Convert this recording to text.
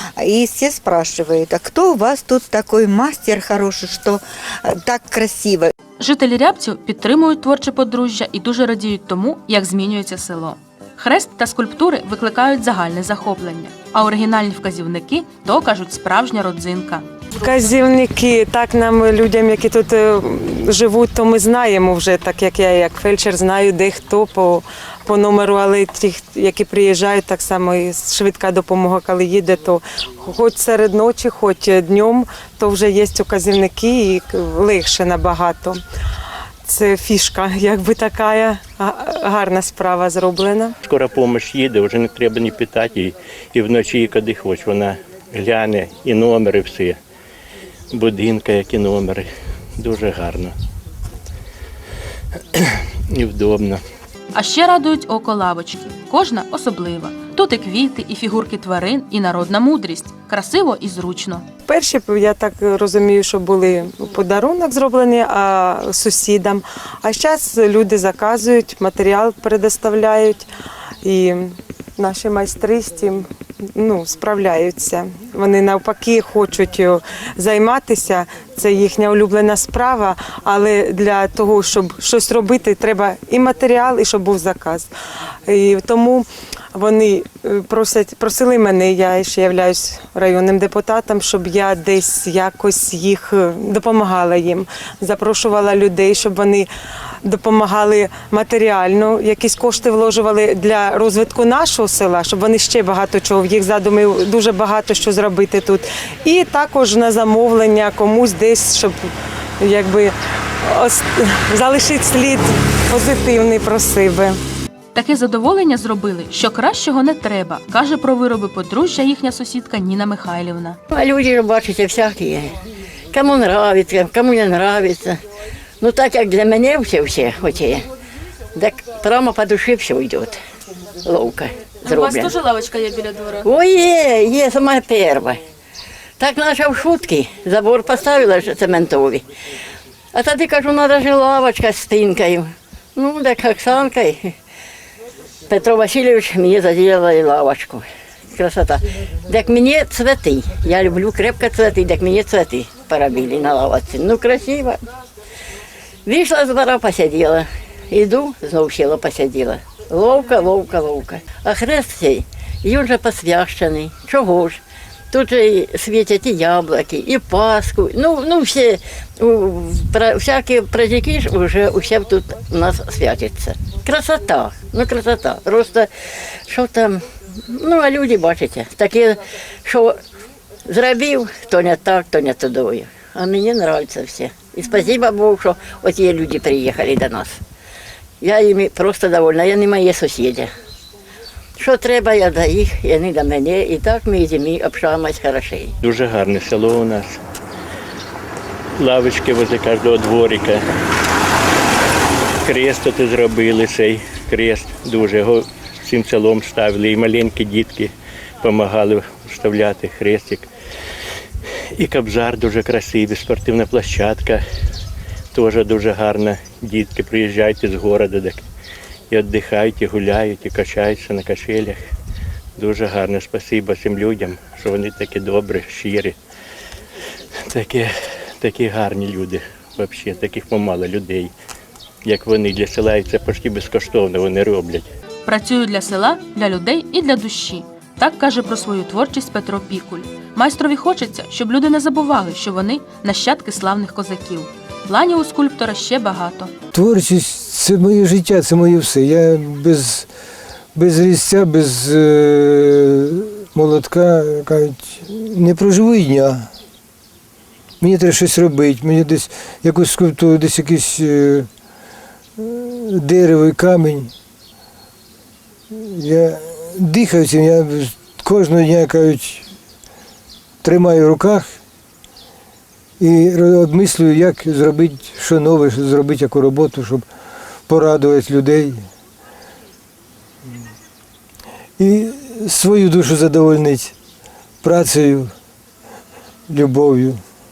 и все спрашивают, а кто у вас тут такой мастер хороший, что э, так красиво? Жителі рябців підтримують творче подружжя і дуже радіють тому, як змінюється село. Хрест та скульптури викликають загальне захоплення, а оригінальні вказівники то кажуть справжня родзинка. Вказівники так нам людям, які тут е, живуть, то ми знаємо вже, так як я, як фельдшер, знаю, де хто по, по номеру, але ті, які приїжджають, так само і швидка допомога, коли їде, то хоч серед ночі, хоч днем, то вже є указівники і легше набагато. Це фішка, якби така гарна справа зроблена. Скоро помощь їде, вже не треба ні питати. І, і вночі, і коли хоч, вона гляне і номери всі. Будинка, які номери. Дуже гарно. І вдобно. А ще радують око лавочки. Кожна особлива. Тут і квіти, і фігурки тварин, і народна мудрість. Красиво і зручно. Перші, я так розумію, що були подарунок зроблені а, сусідам. А зараз люди заказують, матеріал предоставляють. І наші майстри з тим ну, справляються. Вони навпаки хочуть е, займатися. Це їхня улюблена справа, але для того, щоб щось робити, треба і матеріал, і щоб був заказ. І тому вони е, просять, просили мене, я ще являюсь районним депутатом, щоб я десь якось їх е, допомагала їм, запрошувала людей, щоб вони допомагали матеріально, якісь кошти вложували для розвитку нашого села, щоб вони ще багато чого в їх задумів дуже багато що зробити тут. І також на замовлення комусь десь, щоб якби залишити слід позитивний про себе. Таке задоволення зробили, що кращого не треба, каже про вироби подружжя їхня сусідка Ніна Михайлівна. А люди ж бачите всякі. Кому нравится, кому не нравится. Ну так як для мене все все оті, так прямо по душі все йде. Ловко зроблено. лавочка є біля двора. Ой, є, є сама перша. Так наша в шутки забор поставила ж цементовий. А тоді кажу, треба ж лавочка з спинкою. Ну, так Оксанка і Петро Васильович мені заділили лавочку. Красота. Так мені цвети. Я люблю крепко цвети, так мені цвети поробили на лавочці. Ну, красиво. Вийшла з двора, посиділа. Іду, знов сіла, посиділа. Ловка, ловка, ловка. А хрест цей, він вже посвящений. Чого ж? Тут і світять і яблуки, і Пасху. Ну, ну всі, про, всякі праздники вже усе тут у нас святяться. Красота, ну красота. Просто що там, ну а люди, бачите, такі, що зробив, то не так, то не тудою. А мені подобається все. І спасибо Богу, що оті люди приїхали до нас. Я їм просто довольна, я не мої сусіди. Що треба, я до їх, і вони до мене. І так ми з ними общаємось хорошо. Дуже гарне село у нас. Лавочки возле кожного дворика. Крест тут зробили цей крест. Дуже його всім селом ставили. І маленькі дітки допомагали вставляти хрестик. І кабзар дуже красивий, спортивна площадка. Теж дуже гарна. Дітки приїжджають з міста, і віддихають, і гуляють, і качаються на качелях. Дуже гарне спасибо цим людям, що вони такі добрі, щирі, такі, такі гарні люди. Взагалі, таких помало людей, як вони для села, і це почти безкоштовно вони роблять. Працюю для села, для людей і для душі. Так каже про свою творчість Петро Пікуль. Майстрові хочеться, щоб люди не забували, що вони нащадки славних козаків. Планів у скульптора ще багато. Творчість це моє життя, це моє все. Я без, без різця, без е, молотка кажуть, не проживу і дня. Мені треба щось робити, мені десь якусь скульптуру, десь якесь е, е, дерево і камінь. Я дихаю цим, я кожного дня кажуть, тримаю в руках і обмислюю, як зробити що нове, що зробити яку роботу, щоб порадувати людей. І свою душу задовольнити працею, любов'ю.